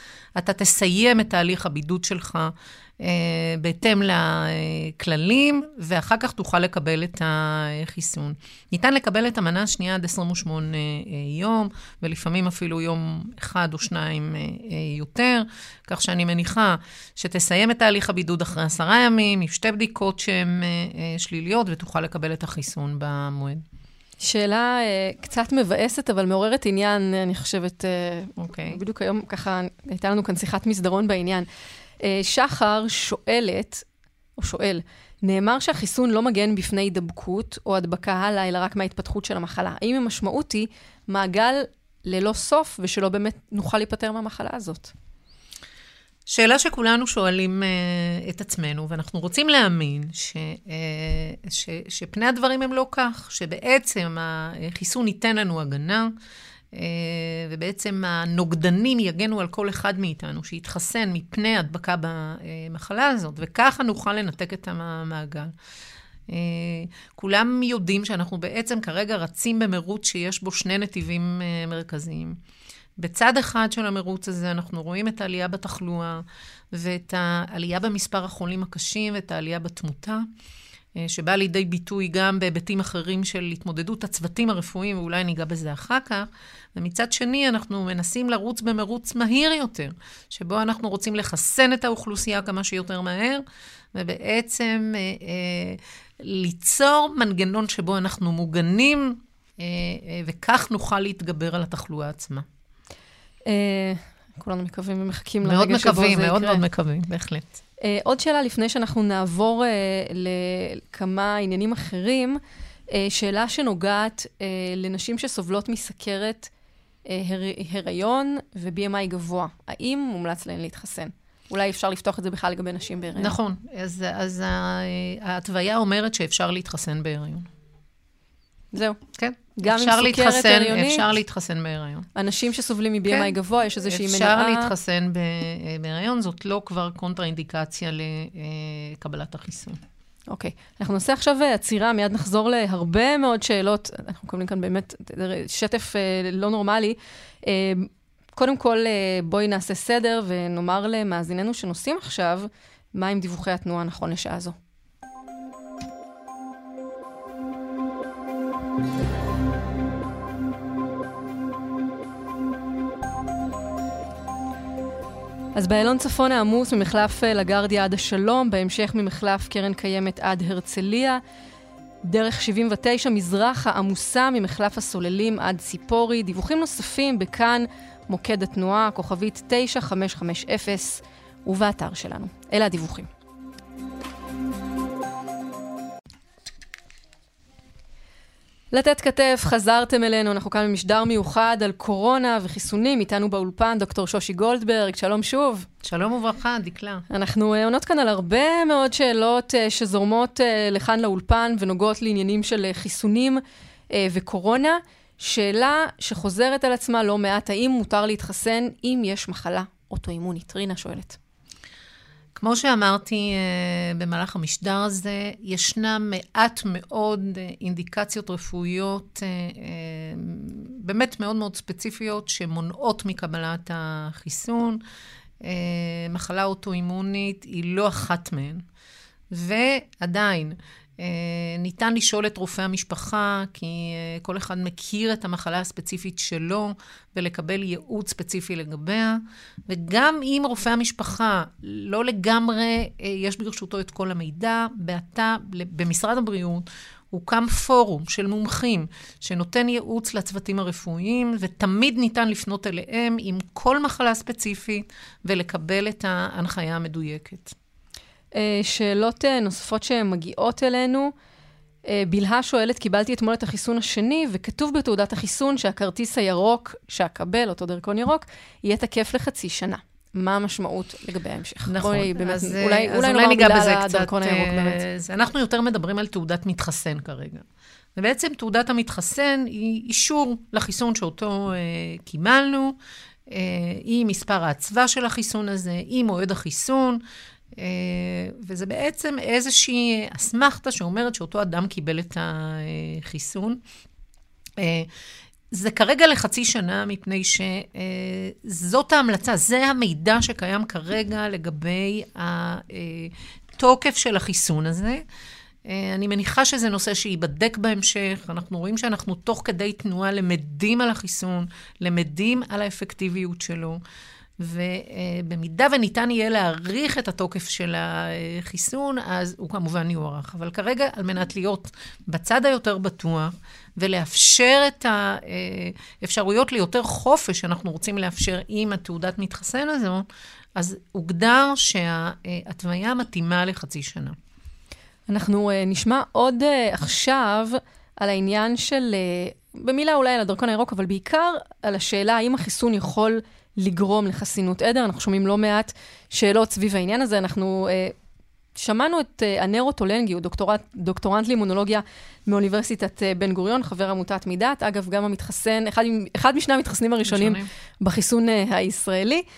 אתה תסיים את תהליך הבידוד שלך אה, בהתאם לכללים, ואחר כך תוכל לקבל את החיסון. ניתן לקבל את המנה השנייה עד 28 אה, יום, ולפעמים אפילו יום אחד או שניים אה, יותר, כך שאני מניחה שתסיים את תהליך הבידוד אחרי עשרה ימים, עם שתי בדיקות שהן שליליות, ותוכל לקבל את החיסון במועד. שאלה uh, קצת מבאסת, אבל מעוררת עניין, אני חושבת. אוקיי. Okay. בדיוק היום, ככה, הייתה לנו כאן שיחת מסדרון בעניין. אה, שחר שואלת, או שואל, נאמר שהחיסון לא מגן בפני הידבקות או הדבקה הלאה, אלא רק מההתפתחות של המחלה. האם המשמעות היא מעגל ללא סוף, ושלא באמת נוכל להיפטר מהמחלה הזאת? שאלה שכולנו שואלים uh, את עצמנו, ואנחנו רוצים להאמין ש, uh, ש, שפני הדברים הם לא כך, שבעצם החיסון ייתן לנו הגנה, ובעצם הנוגדנים יגנו על כל אחד מאיתנו, שיתחסן מפני הדבקה במחלה הזאת, וככה נוכל לנתק את המעגל. Uh, כולם יודעים שאנחנו בעצם כרגע רצים במרוץ שיש בו שני נתיבים uh, מרכזיים. בצד אחד של המרוץ הזה אנחנו רואים את העלייה בתחלואה ואת העלייה במספר החולים הקשים ואת העלייה בתמותה, אה, שבאה לידי ביטוי גם בהיבטים אחרים של התמודדות הצוותים הרפואיים, ואולי ניגע בזה אחר כך. ומצד שני, אנחנו מנסים לרוץ במרוץ מהיר יותר, שבו אנחנו רוצים לחסן את האוכלוסייה כמה שיותר מהר, ובעצם אה, אה, ליצור מנגנון שבו אנחנו מוגנים, אה, אה, וכך נוכל להתגבר על התחלואה עצמה. אה, כולנו מקווים ומחכים לרגע שבו זה יקרה. מאוד מקווים, מאוד מאוד מקווים, בהחלט. אה, עוד שאלה לפני שאנחנו נעבור אה, לכמה עניינים אחרים, שאלה שנוגעת לנשים שסובלות מסכרת הריון ו-BMI גבוה. האם מומלץ להן להתחסן? אולי אפשר לפתוח את זה בכלל לגבי נשים בהריון. נכון, אז, אז ההתוויה אומרת שאפשר להתחסן בהריון. זהו. כן. גם עם סוכרת להתחסן, הריונית? אפשר להתחסן בהיריון. אנשים שסובלים מ-BMI כן. גבוה, יש איזושהי אפשר מניעה... אפשר להתחסן בהיריון, זאת לא כבר קונטראינדיקציה לקבלת החיסון. אוקיי, okay. אנחנו נעשה עכשיו אה, עצירה, מיד נחזור להרבה מאוד שאלות. אנחנו מקבלים כאן באמת שטף אה, לא נורמלי. אה, קודם כל, בואי נעשה סדר ונאמר למאזיננו שנוסעים עכשיו, מה עם דיווחי התנועה נכון לשעה זו. אז באיילון צפון העמוס ממחלף אה, לגרדיה עד השלום, בהמשך ממחלף קרן קיימת עד הרצליה. דרך 79 מזרחה עמוסה ממחלף הסוללים עד ציפורי. דיווחים נוספים בכאן, מוקד התנועה, כוכבית 9550 ובאתר שלנו. אלה הדיווחים. לתת כתף, חזרתם אלינו, אנחנו כאן במשדר מיוחד על קורונה וחיסונים, איתנו באולפן דוקטור שושי גולדברג, שלום שוב. שלום וברכה, דקלה. אנחנו אה, עונות כאן על הרבה מאוד שאלות אה, שזורמות אה, לכאן לאולפן ונוגעות לעניינים של חיסונים וקורונה. שאלה שחוזרת על עצמה לא מעט, האם מותר להתחסן אם יש מחלה אוטואימונית? רינה שואלת. כמו שאמרתי uh, במהלך המשדר הזה, ישנם מעט מאוד uh, אינדיקציות רפואיות uh, באמת מאוד מאוד ספציפיות שמונעות מקבלת החיסון. מחלה אוטואימונית היא לא אחת מהן. ועדיין, אה, ניתן לשאול את רופא המשפחה, כי אה, כל אחד מכיר את המחלה הספציפית שלו, ולקבל ייעוץ ספציפי לגביה. וגם אם רופא המשפחה לא לגמרי אה, יש ברשותו את כל המידע, בעתה, במשרד הבריאות, הוקם פורום של מומחים שנותן ייעוץ לצוותים הרפואיים, ותמיד ניתן לפנות אליהם עם כל מחלה ספציפית ולקבל את ההנחיה המדויקת. אה, שאלות אה, נוספות שמגיעות אלינו. אה, בלהה שואלת, קיבלתי אתמול את החיסון השני, וכתוב בתעודת החיסון שהכרטיס הירוק שאקבל, אותו דרכון ירוק, יהיה תקף לחצי שנה. מה המשמעות לגבי ההמשך? נכון. בואי באמת, אז אולי, אז אולי נאמר ניגע בזה קצת. הדרכון הירוק באמת. אנחנו יותר מדברים על תעודת מתחסן כרגע. ובעצם תעודת המתחסן היא אישור לחיסון שאותו אה, קיבלנו, אה, היא מספר האצווה של החיסון הזה, היא מועד החיסון, וזה בעצם איזושהי אסמכתה שאומרת שאותו אדם קיבל את החיסון. אה, זה כרגע לחצי שנה, מפני שזאת ההמלצה, זה המידע שקיים כרגע לגבי התוקף של החיסון הזה. אה, אני מניחה שזה נושא שייבדק בהמשך. אנחנו רואים שאנחנו תוך כדי תנועה למדים על החיסון, למדים על האפקטיביות שלו. ובמידה וניתן יהיה להאריך את התוקף של החיסון, אז הוא כמובן יוארך. אבל כרגע, על מנת להיות בצד היותר בטוח ולאפשר את האפשרויות ליותר חופש שאנחנו רוצים לאפשר עם התעודת מתחסן הזו, אז הוגדר שההתוויה מתאימה לחצי שנה. אנחנו אה, נשמע עוד אה, עכשיו על העניין של, אה, במילה אולי על הדרכון הירוק, אבל בעיקר על השאלה האם החיסון יכול לגרום לחסינות עדר. אנחנו שומעים לא מעט שאלות סביב העניין הזה. אנחנו uh, שמענו את uh, אנרו טולנגי, הוא דוקטורט, דוקטורנט לאימונולוגיה מאוניברסיטת uh, בן גוריון, חבר עמותת מידת. אגב, גם המתחסן, אחד, אחד משני המתחסנים הראשונים ראשונים. בחיסון uh, הישראלי.